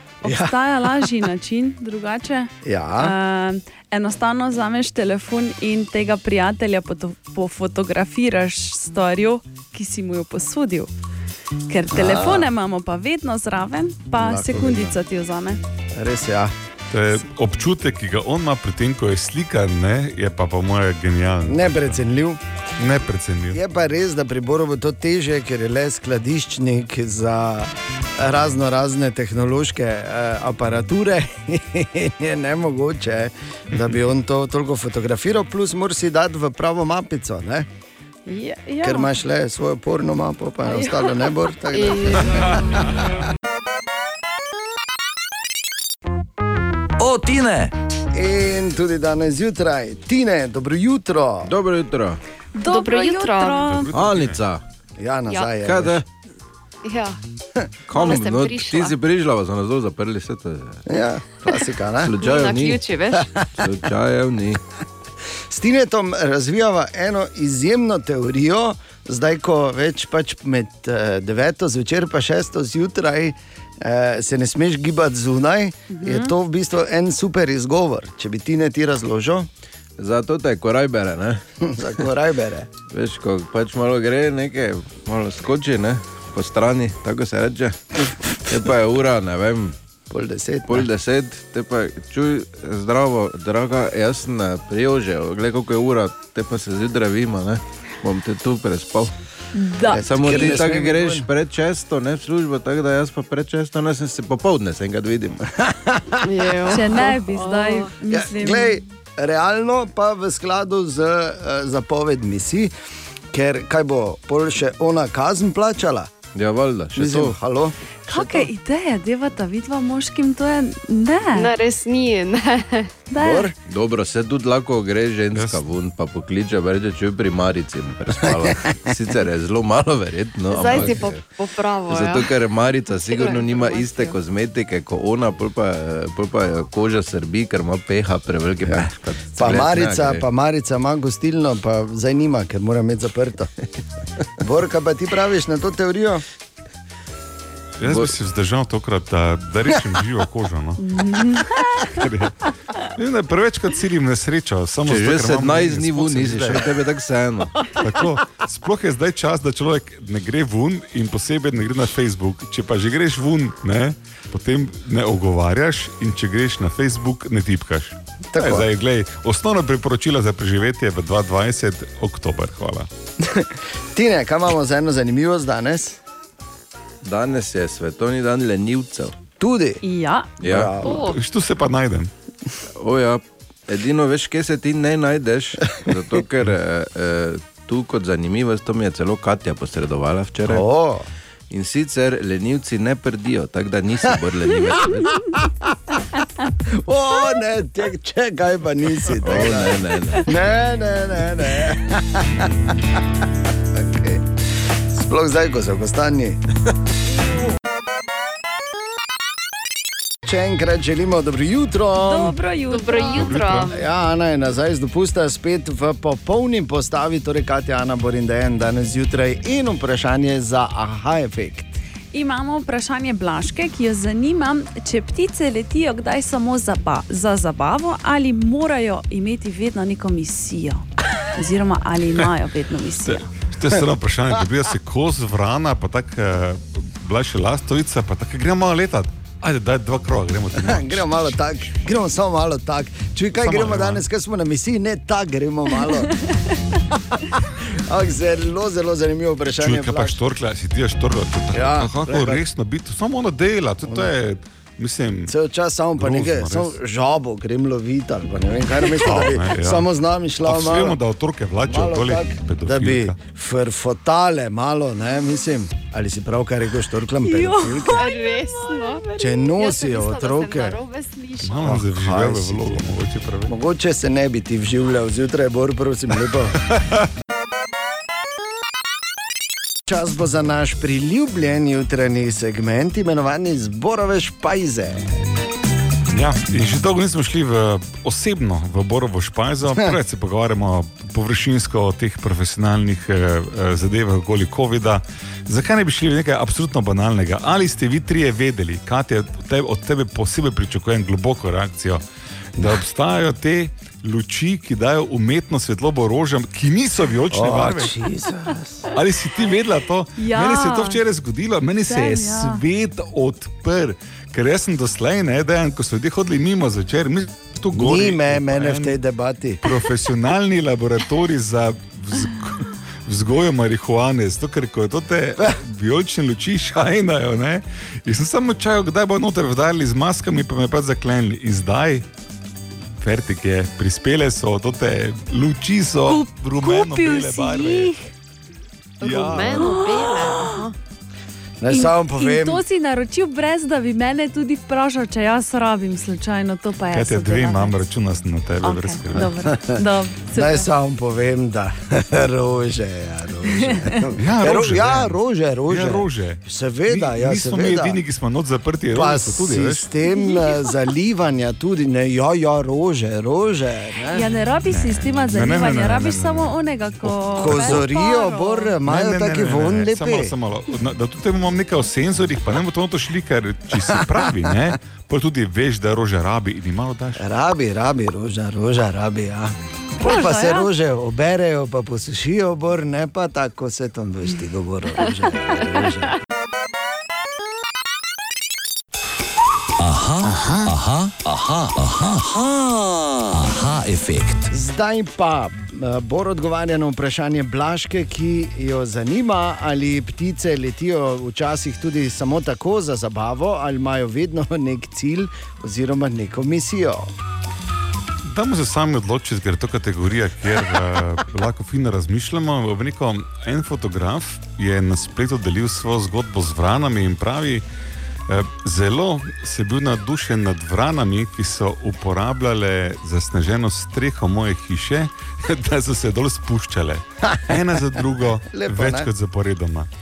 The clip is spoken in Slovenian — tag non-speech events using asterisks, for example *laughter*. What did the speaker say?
Obstaja lažji *laughs* način, drugače. Ja. Uh, enostavno vzameš telefon in tega prijatelja pofotografiraš s storjo, ki si mu jo posodil. Ker telefone imamo pa vedno zraven, pa Lahko sekundico ti vzame. Res je. Ja. Je občutek, ki ga on ima pri tem, ko je slikan, ne, je pa po mojem genialen. Neprecenljiv. Neprecenljiv. Je pa res, da pri Boru bo to teže, ker je le skladiščnik za razno razne tehnološke eh, aparature. *laughs* je ne mogoče, da bi on to toliko fotografiral, plus moraš si dati v pravo mapico. Ne? Ja, ja. Ker imaš le svojo porno mapo, pa je ostalo ne bo. *laughs* Tine! In tudi danes zjutraj, Tine, dobro jutro. Dobro jutro. Dobro jutro. Anica, Ja, nazaj. je, kaj da? Ja. Kam, no, prišla. ti si prišla, so nas dol zaprli, vse to je. Ja, klasika. Ne? Na Slučajev ni. ključi, veš? *laughs* Slučajev ni. S Tinetom razvijava eno izjemno teorijo, zdaj ko več pač med uh, deveto zvečer pa šesto zjutraj. Uh, se ne smeš gibati zunaj, uh -huh. je to v bistvu en super izgovor. Če bi ti ne ti razložil, Zato te koraj bere, ne? *laughs* za koraj bere. Veš, ko pač malo gre, nekaj, malo skoči, ne? Po strani, tako se reče. Te pa je ura, ne vem, Pol deset. pol deset, te pa čuj, zdravo, draga, jaz sem eh, prijel že, gled koliko je ura, te pa se zjutraj vima, ne? Bom te tu prespal. Da. Ja, samo ker ti tako greš ven. predčesto, ne v službo, tako da jaz pa predčesto, ne sem se popovdne, se enkrat vidim. *laughs* Če ne bi zdaj, Ja, mislim, glej, realno pa v skladu z uh, zapovedmi si, ker kaj bo, pol še ona kazen plačala. Ja, valjda, še Mislim, to. halo. Kakšne ideje devata vidva moškim, to je ne. Ne, res ni. Ne. ne. Bor? Dobro, se tudi lahko gre ženska ven, pa pokliče, pa reče, če je pri Marici prespala. *laughs* Sicer je zelo malo verjetno. Zdaj ampak, si po, popravo. Zato, Ja. ker Marica sigurno nima iste kozmetike kot ona, pol pa, pol pa je koža srbi, ker ima peha prevelike. Ja. Pa Marica, pa Marica ima gostilno, pa zdaj nima, ker mora imeti zaprto. *laughs* Borka, pa ti praviš na to teorijo? Jaz bi si vzdržal tokrat, da, da rečem živo kožo. No. *laughs* Da Prevečkrat ciljim nesrečo. samo Če že ker imam 17 dni se mi nisi, še tebi tako vseeno. Tako, sploh je zdaj čas, da človek ne gre ven in posebej ne gre na Facebook. Če pa že greš ven, ne, potem ne ogovarjaš in če greš na Facebook, ne tipkaš. Tako. Ej, Zdaj, glej, osnovno priporočilo za preživetje v 2020, oktober. Hvala. *laughs* Tine, kaj imamo za eno zanimivost danes? Danes je svetovni dan lenivcev. Tudi. Ja. Ja. O, Tu se pa najdem. O, ja. Edino veš, kje se ti ne najdeš, *laughs* zato ker eh, eh, tu kot zanimivost, to mi je celo Katja posredovala včeraj. O, In sicer lenivci ne prdijo, tako da nisi bolj lenivec. *laughs* o ne, če kaj pa nisi. O, ne, ne, ne. Ne, ne, ne. ne. *laughs* okay. Sploh zdaj, ko so v Kostanji. Še enkrat želimo dobro jutro. Dobro jutro. dobro jutro. Ja, Ana je nazaj z dopusta, spet v popolni postavi, torej Katja, Ana Borindejen danes zjutraj in vprašanje za aha efekt. Imamo vprašanje Blaške, ki jo zanima, če ptice letijo kdaj samo za, ba, za zabavo ali morajo imeti vedno neko misijo. Oziroma, ali imajo vedno misijo. To je stvarno vprašanje, dobijo si koz vrana, pa tako eh, bila še lastovica, pa tako gremo letati. Ajde, daj dva kroga, gremo tam. *laughs* gremo malo tako, gremo samo malo tako. Če kaj Samo gremo malo, danes, ker smo na misiji, ne tako, gremo malo. *laughs* Ak, zelo, zelo zanimivo vprašanje. Čuj, kaj pa štorkla, si ti je štorkla, to je Ja, tako resno biti, samo ono dela, to, to je, mislim, Cel čas samo pa nekaj, samo žabo grem loviti ali pa ne vem, kaj mislim, da bi Ne, ja. samo z nami šla pa vemo, malo. da otroke vlačijo tak, da bi frfotale malo, ne, mislim, ali si pravkar rekel štorklam pedofilke. Resno. Če nosijo otroke, Malo se vživel v vlogo, mogoče pravi. mogoče se ne bi ti vživljal zjutraj, bor, prosim, lepo. *laughs* Čas bo za naš priljubljen jutranji segment, imenovan Zborove špajze. Ja, in že dolgo nismo šli v, osebno v Borovo špajzo, preveč se pogovarjamo površinsko o teh profesionalnih eh, eh, zadevah okoli COVID-a. Zakaj ne bi šli v nekaj absolutno banalnega? Ali ste vi trije vedeli, Katja, od tebe, od tebe posebej pričakujem globoko reakcijo, da obstajajo te luči, ki dajo umetno svetlobo rožam, ki niso vijolične Oh, barve. Jezus. Ali si ti vedela to? Ja. Meni se je to včeraj zgodilo, meni se je Sem, ja. svet odprl. Ker jaz sem doslej, ne, dejan, ko so ljudje hodili mimo zvečer, mi tu Ni gori. me, mene v en tej debati. Profesionalni laboratorij za vzgo, vzgojo marihuane, zato ker ko to te vijolične luči šajnajo, ne, in sem samo čakal, kdaj bo noter vdali z maskami, pa me pa zaklenili. In zdaj, Fertik je, prispele so, to te luči so Kup- rumeno kupil bele si barve. jih. Ja. Rumeno, bele. Naj In, samo in povem, to si naročil, brez da bi mene tudi vprašal, če jaz rabim slučajno to. Pa Kaj jaz te dve imam, računa sem na tebe, Okej, brez skrbi. dobro, dobro, *laughs* super. naj samo povem, da *laughs* rože, ja, rože. Ja, ro- rože, ja, rože, rože. Ja, rože. Seveda, Mi- ja, mi seveda. edini, ki smo not zaprti, Pa rože tudi, veš. sistem *laughs* eh, zalivanja tudi, ne, ja, ja, rože, rože. Ne. Ja, ne rabiš sistema Ne, ne, ne, ne, ne, rabiš ne, ne. samo onega, ko Ko zorijo, bor, imajo taki von lepi. samo samo Da tudi imam nekaj o senzorjih, pa ne bomo to noto šli, ker če si pravi, ne, pa tudi veš, da rože rabi in malo daš. Rabi, rabi, roža, roža, rabi. Ja. Pol pa Roža, se ja. rože oberejo, pa posušijo, bor, ne pa tako se tam veš ti govorijo. Rože, rože. Aha, aha, aha, aha, aha, aha, efekt. Zdaj pa eh, Bor odgovarja na vprašanje Blaške, ki jo zanima, ali ptice letijo včasih tudi samo tako za zabavo, ali imajo vedno *laughs* nek cilj oziroma neko misijo. Dajmo se sami odločiti, ker je to kategorija, kjer uh, *laughs* lahko fino razmišljamo. V neko, en fotograf je na spletu delil svojo zgodbo z vranami in pravi, uh, zelo se je bil navdušen nad vranami, ki so uporabljale zasneženo streho moje hiše, *laughs* da so se dol spuščale. Ena za drugo, *laughs* Lepo, ne? večkrat zaporedoma.